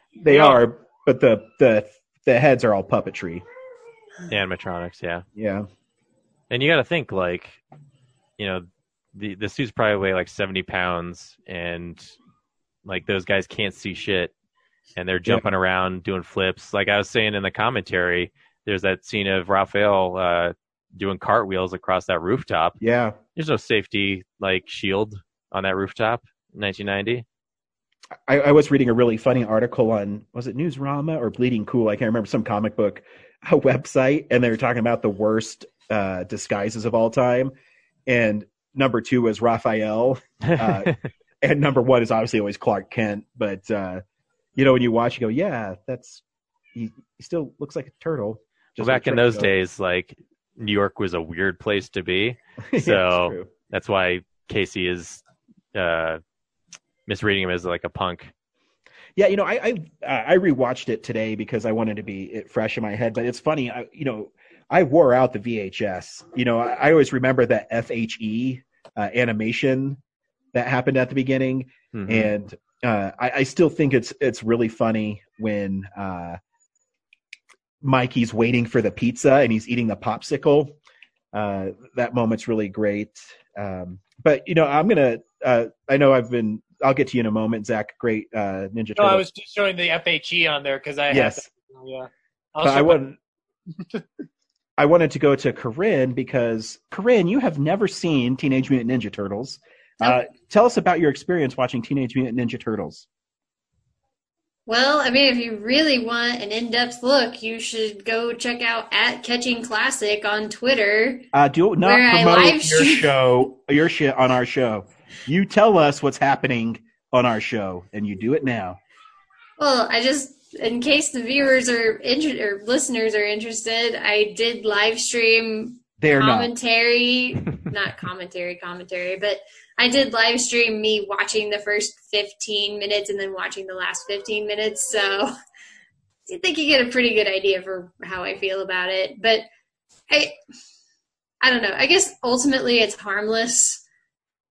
they No. are, but the the the heads are all puppetry. Animatronics, yeah. Yeah, And you got to think like, you know, the the suits probably weigh like seventy pounds, and like those guys can't see shit, and they're jumping around doing flips. Like I was saying in the commentary, there's that scene of Raphael uh, doing cartwheels across that rooftop. yeah. There's no safety like shield on that rooftop. in 1990. I, I was reading a really funny article on was it Newsarama or Bleeding Cool? I can't remember some comic book website, and they were talking about the worst uh, disguises of all time. And number two was Raphael, uh, and number one is obviously always Clark Kent. But uh, you know, when you watch, you go, "Yeah, that's he, he still looks like a turtle." Well, back in those days, like New York was a weird place to be, Yeah, so true. that's why Casey is uh, misreading him as like a punk. Yeah, you know, I I I rewatched it today because I wanted to be it fresh in my head. But it's funny, I, you know, I wore out the VHS. You know, I, I always remember that FHE uh, animation that happened at the beginning, Mhm. and uh, I, I still think it's it's really funny when uh, Mikey's waiting for the pizza and he's eating the popsicle. Uh, that moment's really great. Um, but you know, I'm gonna. Uh, I know I've been. I'll get to you in a moment, Zach. Great uh, Ninja No, I was just showing the FHE on there because I Yes. that- Yeah. I wanted. I wanted to go to Corinne because Corinne, you have never seen Teenage Mutant Ninja Turtles. Uh, tell us about your experience watching Teenage Mutant Ninja Turtles. Well, I mean, if you really want an in-depth look, you should go check out at Catching Classic on Twitter. Uh, do not promote your stream- show, your shit on our show. You tell us what's happening on our show, and you do it now. Well, I just, in case the viewers are inter- or listeners are interested, I did live stream They're not. commentary, not commentary, commentary, but I did live stream me watching the first 15 minutes and then watching the last 15 minutes. So I think you get a pretty good idea for how I feel about it. But I, I don't know. I guess ultimately it's harmless.